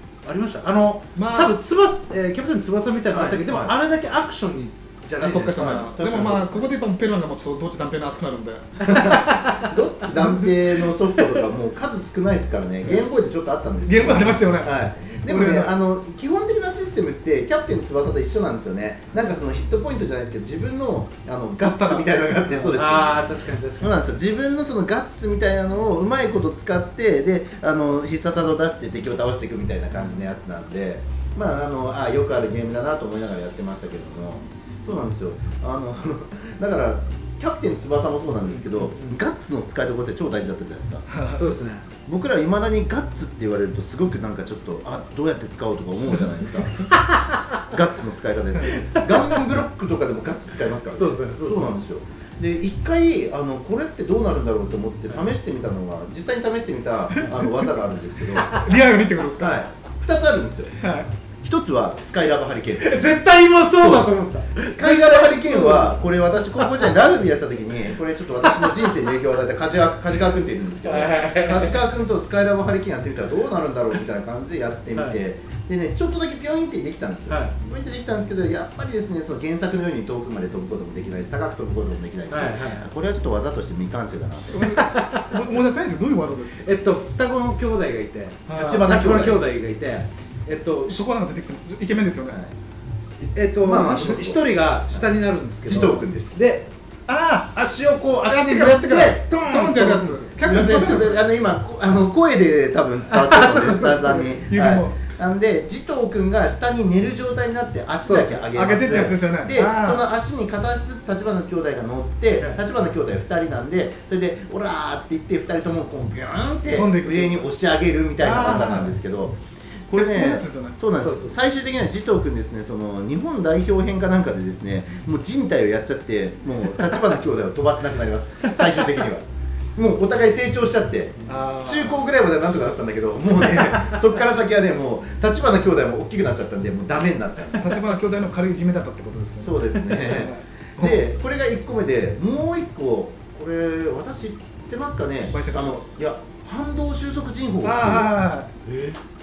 ありましたあの、まあ多分翼、えーキャプテン翼みたいなのあったけど、はいでもあれだけアクションにじゃない特化しですたなうんでもまあここでやっぱペルアンがもうちょっとどっち断片が熱くなるんで どっち断平のソフトとかもう数少ないですからね、ゲームボーイでちょっとあったんですゲームありましたよねはい、でもね俺らあの、基本的なシステムって、キャプテン翼と一緒なんですよね、なんかそのヒットポイントじゃないですけど、自分のあのガッツみたいなのがあって、そうです。ああ確かに確そかうになんですよ自分のそのガッツみたいなのをうまいこと使ってであの必殺技を出して敵を倒していくみたいな感じのやつなんで、まあ、あのあよくあるゲームだなと思いながらやってましたけどもそうなんですよあの だからキャプテン翼もそうなんですけど、ガッツの使いどころって超大事だったじゃないですかそうですね僕らいまだにガッツって言われるとすごくなんかちょっとあどうやって使おうとか思うじゃないですか ガッツの使い方ですよガンガンブロックとかでもガッツ使いますからねそうですねそうですねそうなんですよで一回あのこれってどうなるんだろうと思って試してみたのが実際に試してみたあの技があるんで すけどはいリアルにってことですかは2つあるんですよい、 1つはスカイラブハリケーンです絶対今そうだと思ったスカイラブハリケーンはこれ私高校時代ラグビーやった時にこれちょっと私の人生に影響を与えた梶川梶川君っているんですけどはいはいは梶川君とスカイラブハリケーンやってみたらどうなるんだろうみたいな感じでやってみて、はいでねちょっとだけピョインってできたんですよ、はいピョインってできたんですけどやっぱりですねその原作のように遠くまで飛ぶこともできないし高く飛ぶこともできないし、はいはいこれはちょっと技として未完成だなっても思い出せないですよどういう技ですかえっと双子の兄弟がいてはい立花立花兄兄弟弟がいてえっとそこはなんか出てきてますイケメンですよね、えっと、まあまあひ一人が下になるんですけど、慈瞳君ですで、あ足をこう、足やってにからやってからやトーントーンってやるやつそうそうキャプテンちょっとあの今こあの声で多分伝わってるのでスタッフさんに指。もはいなんで、慈瞳君が下に寝る状態になって足だけ上げますそうです上げてってやつですよねでそあーの足に片足ずつ立花兄弟が乗ってはい立花兄弟2人なんでそれで「オラー!」って言って2人ともこうビューンって飛んでいく上に押し上げるみたいな技なんですけどこれそういうねやつですよねそうなんでそうそうす最終的には慈瞳君ですねその日本代表編かなんかでですねもう人体をやっちゃってもう立花兄弟を飛ばせなくなります最終的には。もうお互い成長しちゃってあー中高ぐらいまではなんとかだったんだけどもう ねそこから先はねもう立花兄弟も大きくなっちゃったんでもうダメになっちゃうあ立花兄弟の軽いいじめだったってことですよねそうですね でこれが1個目でもう1個これ私知ってますかねバイセクあスのいや反動収束人法っていうあ